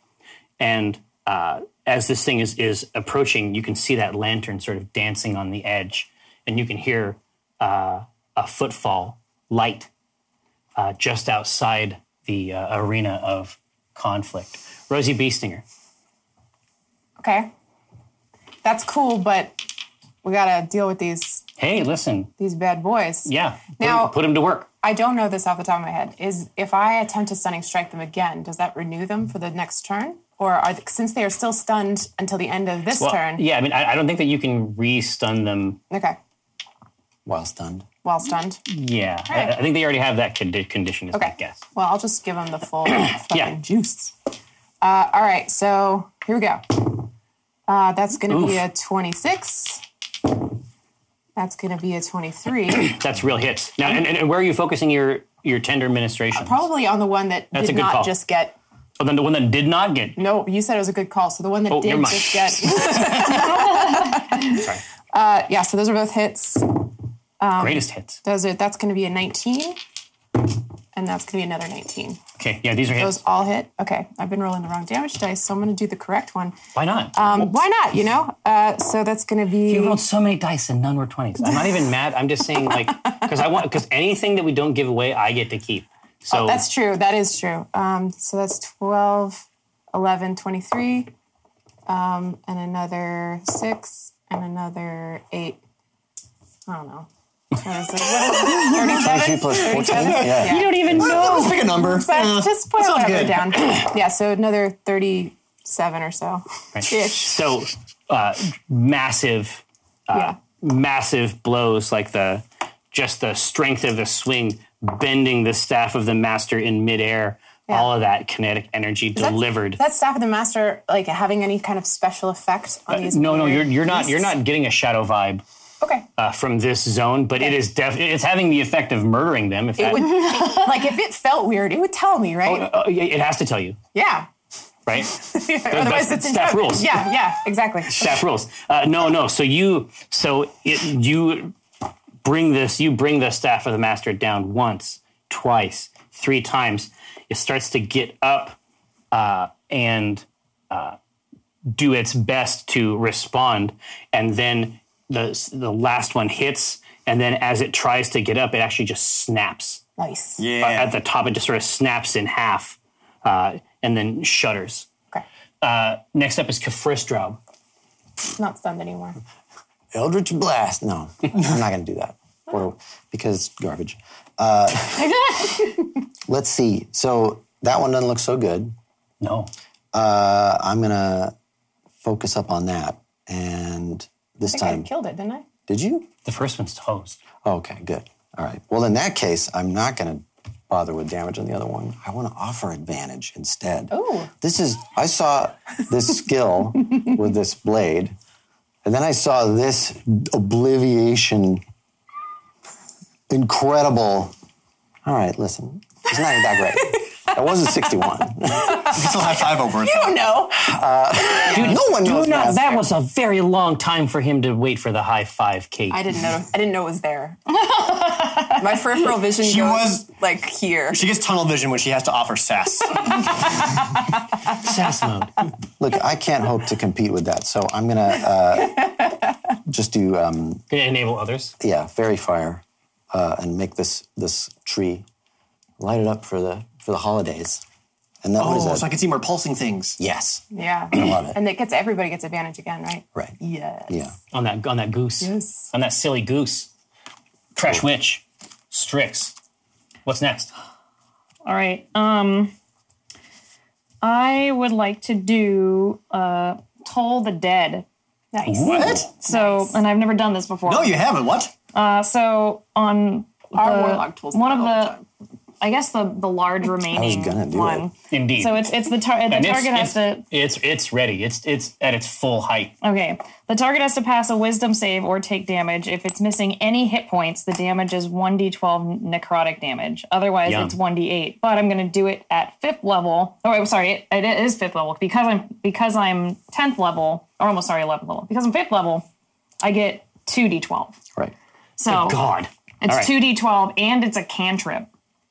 And uh, as this thing is is approaching, you can see that lantern sort of dancing on the edge, and you can hear uh, a footfall light uh, just outside the uh, arena of conflict. Rosie Beestinger. okay. That's cool, but we gotta deal with these Hey, listen, these bad boys. yeah, put, Now- put him to work. I don't know this off the top of my head. Is if I attempt to stunning strike them again, does that renew them for the next turn, or are th- since they are still stunned until the end of this Well, turn? Yeah, I mean, I, I don't think that you can re-stun them. Okay. While stunned. Well stunned. Yeah, I- Alright. I, think they already have that condi- condition. Is my Okay. guess. Well, I'll just give them the full fucking juice. Uh, all right, so here we go. Uh, that's going to be a 26. That's going to be a 23. That's real hits. Now, and, and, and where are you focusing your your tender ministration? Probably on the one that That's a did good not call. just get. Oh, then the one that did not get. No, you said it was a good call. So the one that Oh, did never mind. just get. Uh, yeah, so those are both hits. Um, greatest hits. Those are, that's going to be a 19. And that's going to be another 19. Okay, yeah, these are hits. Those all hit. Okay, I've been rolling the wrong damage dice, so I'm going to do the correct one. Why not? Um, why not? You know. Uh, so that's going to be. you rolled so many dice and none were twenties. I'm not even mad. I'm just saying, like, because I want because anything that we don't give away, I get to keep. So Oh, That's true. That is true. Um, so that's 12, 11, 23, um, and another six, and another eight. I don't know. What is it? What is it? 23 37? plus 14? Yeah. Yeah. you don't even know. Let's pick a number. So Yeah. just put That sounds whatever good. down. yeah, so another 37 or so. Ish. So uh, massive, yeah. massive blows like the just the strength of the swing bending the staff of the master in midair. Yeah. All of that kinetic energy That's- delivered. That staff of the master, like having any kind of special effect on these? Uh, no, no, weird you're you're not you're beasts? not getting a shadow vibe. Okay. Uh, from this zone, but it is def- it's having the effect of murdering them. If that, It would, like if it felt weird, it would tell me, right? uh, it has to tell you, yeah. right? Otherwise, that's it's in staff trouble. rules. Yeah, yeah, exactly. staff rules. Uh, no, no. So you, so it, you bring this, you bring the staff of the master down once, twice, three times. It starts to get up uh, and uh, do its best to respond, and then the the last one hits, and then as it tries to get up, it actually just snaps Nice. Uh, at the top. It just sort of snaps in half, uh, and then shudders. Okay. Uh, next up is Kafristraub. It's not stunned anymore. Eldritch Blast. No, I'm not going to do that. Or, because garbage. Uh, let's see. So that one doesn't look so good. No. Uh, I'm going to focus up on that. And this I think time, I killed it, didn't I? did you? The first one's toast. Okay, good. All right. Well, in that case, I'm not going to bother with damage on the other one. I want to offer advantage instead. Ooh. This is, I saw this skill with this blade, and then I saw this obliviation. Incredible. All right, listen, it's not even that great. That wasn't 61. We still have five over it. Oh no! no one knows Oh, No, math. that was a very long time for him to wait for the high five, Kate. I didn't know. I didn't know it was there. My peripheral vision She goes was- like here. She gets tunnel vision when she has to offer sass. Sass mode. Look, I can't hope to compete with that, so I'm going to uh, just do um, Gonna enable others. yeah, fairy fire, uh, and make this this tree light it up for the for the holidays. And that what is oh, that? so I can see more pulsing things. yes, Yeah, love it. and it gets everybody gets advantage again, right? right. Yes. Yeah. On that on that goose. Yes. On that silly goose. Trash witch. Strix. What's next? All right. Um, I would like to do uh, Toll the Dead. Nice. What? So, and I've never done this before. No, you haven't. What? Uh, so on Our the- warlock tools. one of do that all the, I guess the the large remaining gonna do one. Indeed. So it's it's the tar- the And it's- target has to it's, it's it's ready. It's it's at its full height. Okay. The target has to pass a wisdom save or take damage. If it's missing any hit points, the damage is 1d12 necrotic damage. Otherwise, Yum. it's 1d8. But I'm going to do it at fifth level. Oh, I'm sorry. It, it is fifth level because I'm because I'm 10th level or almost sorry, 11th level. Because I'm fifth level, I get 2d12. Right. So God. it's All right. 2d12 and it's a cantrip.